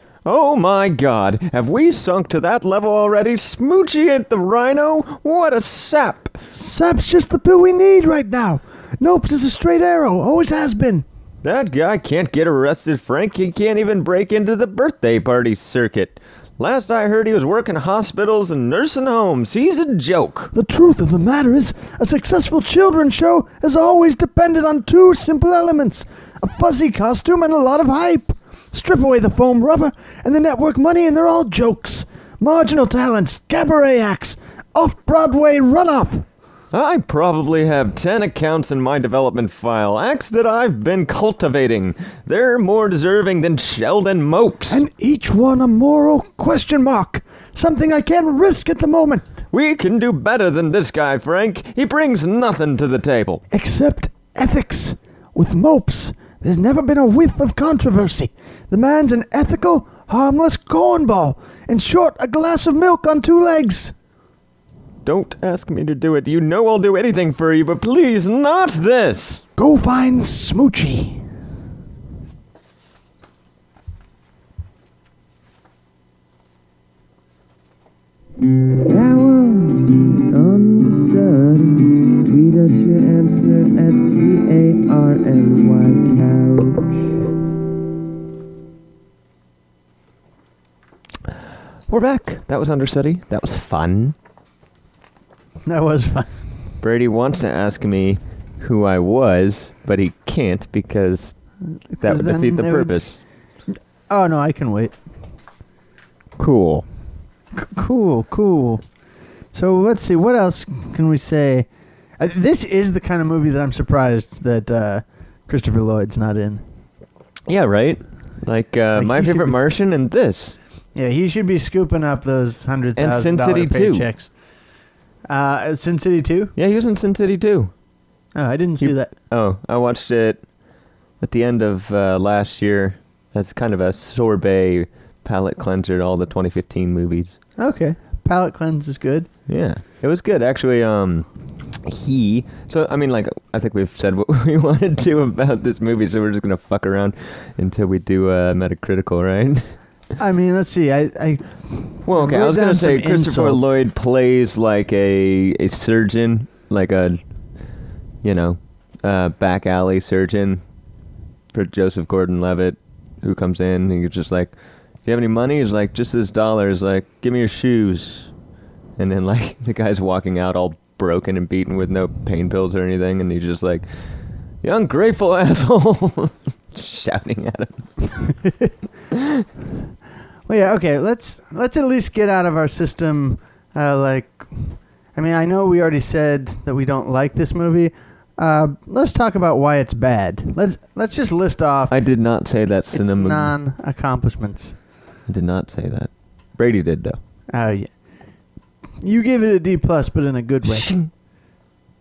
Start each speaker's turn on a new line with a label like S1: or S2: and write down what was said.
S1: Oh my god, have we sunk to that level already? Smoochie at the rhino? What a sap!
S2: Sap's just the pill we need right now. Nopes is a straight arrow, always has been.
S1: That guy can't get arrested, Frank. He can't even break into the birthday party circuit. Last I heard, he was working hospitals and nursing homes. He's a joke.
S2: The truth of the matter is, a successful children's show has always depended on two simple elements a fuzzy costume and a lot of hype. Strip away the foam rubber and the network money, and they're all jokes. Marginal talents, cabaret acts, off Broadway runoff.
S1: I probably have 10 accounts in my development file, acts that I've been cultivating. They're more deserving than Sheldon Mopes.
S2: And each one a moral question mark. Something I can't risk at the moment.
S1: we can do better than this guy, Frank. He brings nothing to the table.
S2: except ethics. With mopes, there's never been a whiff of controversy. The man's an ethical, harmless cornball. In short, a glass of milk on two legs.
S1: Don't ask me to do it. You know I'll do anything for you, but please, not this!
S2: Go find Smoochie.
S3: Hours undisturbed. Tweet us your answer at C A R N Y couch.
S1: We're back. That was Understudy. That was fun.
S2: That was fun.
S1: Brady wants to ask me who I was, but he can't because that
S2: Because
S1: would
S2: then
S1: defeat the
S2: they would-
S1: purpose.
S2: Oh no, I can wait.
S1: Cool.
S2: C- cool, cool. So let's see, what else can we say? Uh, this is the kind of movie that I'm surprised that uh, Christopher Lloyd's not in.
S1: Yeah, right? Like uh,
S2: Like,
S1: My
S2: you should
S1: Favorite
S2: be-
S1: Martian and this.
S2: Yeah, he should be scooping up those hundred
S1: And Sin
S2: thousand dollar
S1: City 2.
S2: paychecks. Uh, Sin City Two.
S1: Yeah, he was in Sin City too.
S2: Oh, I didn't see
S1: You-
S2: that.
S1: Oh, I watched it at the end of uh, last year as kind of a sorbet palate cleanser to all the 2015 movies.
S2: Okay, palate cleanse is good.
S1: Yeah, it was good actually. Um, he so I mean like I think we've said what we wanted to about this movie, so we're just gonna fuck around until we do uh, Metacritical, right?
S2: I mean, let's see. I, I
S1: Well, okay, I
S2: Wrote
S1: was gonna
S2: down
S1: say
S2: some
S1: Christopher
S2: insults.
S1: Lloyd plays like a a surgeon, like a you know uh, back alley surgeon for Joseph Gordon-Levitt, who comes in and he's just like, "Do you have any money?" He's like, "Just this dollar." He's like, "Give me your shoes," and then like the guy's walking out all broken and beaten with no pain pills or anything, and he's just like, "You ungrateful asshole!" shouting at him.
S2: well, yeah. Okay, let's let's at least get out of our system. Uh, like, I mean, I know we already said that we don't like this movie. Uh, let's talk about why it's bad. Let's let's just list off
S1: I did not say that
S2: its
S1: cinema.
S2: non-accomplishments.
S1: I did not say that. Brady did though.
S2: Oh yeah. You gave it a D plus, but in a good way.